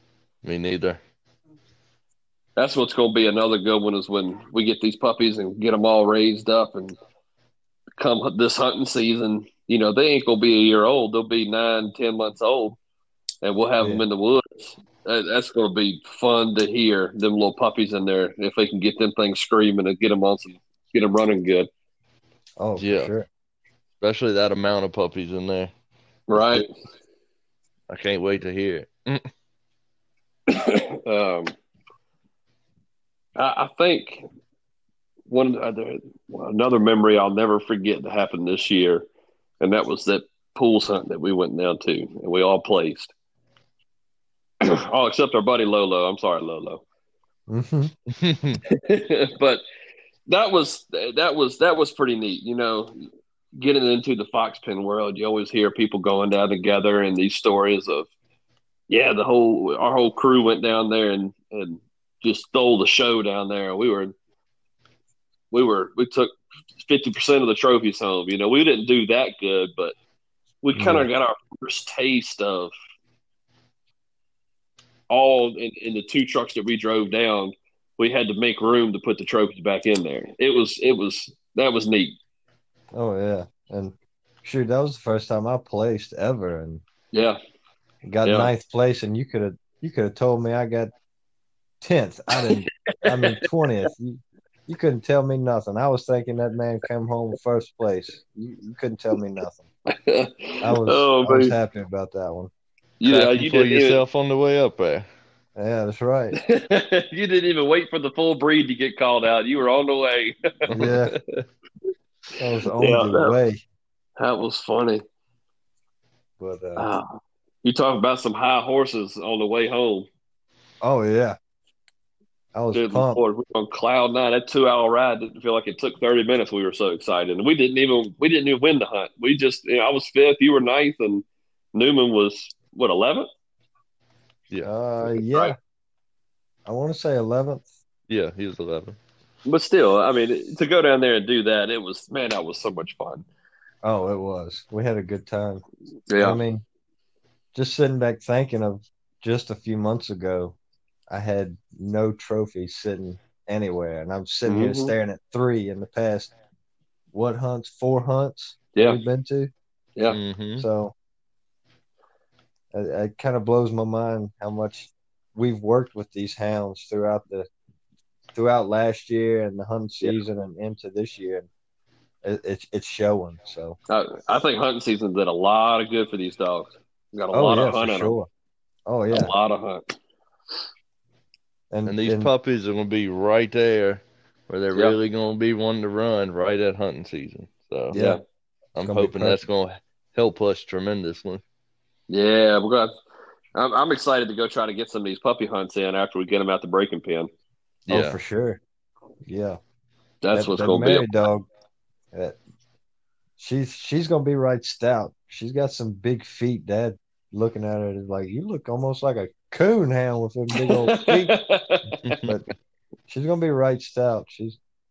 Me neither. That's what's going to be another good one is when we get these puppies and get them all raised up and come this hunting season. You know, they ain't going to be a year old. They'll be nine, ten months old, and we'll have them in the woods. That's going to be fun to hear them little puppies in there if they can get them things screaming and get them on some, get them running good. Oh, for Yeah. sure. Especially that amount of puppies in there. Right. I can't wait to hear it. um, I, I think one other another memory I'll never forget that happened this year, and that was that pools hunt that we went down to, and we all placed. oh, except our buddy Lolo. I'm sorry, Lolo. hmm but that was that was that was pretty neat. You know, getting into the fox pen world, you always hear people going down together and these stories of, yeah, the whole our whole crew went down there and and just stole the show down there. We were we were we took fifty percent of the trophies home. You know, we didn't do that good, but we kind of mm-hmm. got our first taste of all in, in the two trucks that we drove down we had to make room to put the trophies back in there. It was it was that was neat. Oh yeah. And shoot, that was the first time I placed ever and Yeah. got Yeah. ninth place and you could have you could have told me I got tenth. I didn't I mean twentieth. You you couldn't tell me nothing. I was thinking that man came home first place. You, you couldn't tell me nothing. I was oh I was happy about that one. You, uh, you for didn't even, yourself on the way up there. Yeah, that's right. you didn't even wait for the full breed to get called out. You were on the way. Yeah. I was on Yeah, the that- way. That was funny. But uh, Ah, you talk about some high horses on the way home. oh yeah. I was Good pumped. Lord, we were on cloud nine. That two hour ride didn't feel like it took thirty minutes. We were so excited, and we didn't even we didn't even win the hunt. We just you know, I was fifth, you were ninth, and Newman was what eleventh. Yeah. Uh yeah. Right. I want to say eleventh. Yeah, he was eleventh. But still, I mean, to go down there and do that, it was man, that was so much fun. Oh, it was. We had a good time. Yeah, I mean, just sitting back thinking of just a few months ago, I had no trophies sitting anywhere, and I'm sitting here Mhm. staring at three in the past. What hunts? Four hunts yeah, we've been to. Yeah. hmm So it, it kind of blows my mind how much we've worked with these hounds throughout the throughout last year and the hunting Yeah. season and into this year. It, it's it's showing. So I, I think hunting season did a lot of good for these dogs. Got a oh lot yeah, of hunting. sure. Oh yeah, A lot of hunt. And, And these and- puppies are going to be right there where they're Yeah. really going to be wanting to run right at hunting season. So yeah, I'm hoping that's going to help us tremendously. Yeah, we're going. I'm, I'm excited to go try to get some of these puppy hunts in after we get them out the breaking pen. oh Yeah. for sure. Yeah, That's that, what's that going to be. Mary dog. That she's she's gonna be right stout. She's got some big feet. Dad looking at her is like, you look almost like a coon hound with them big old feet. but she's gonna be right stout. She's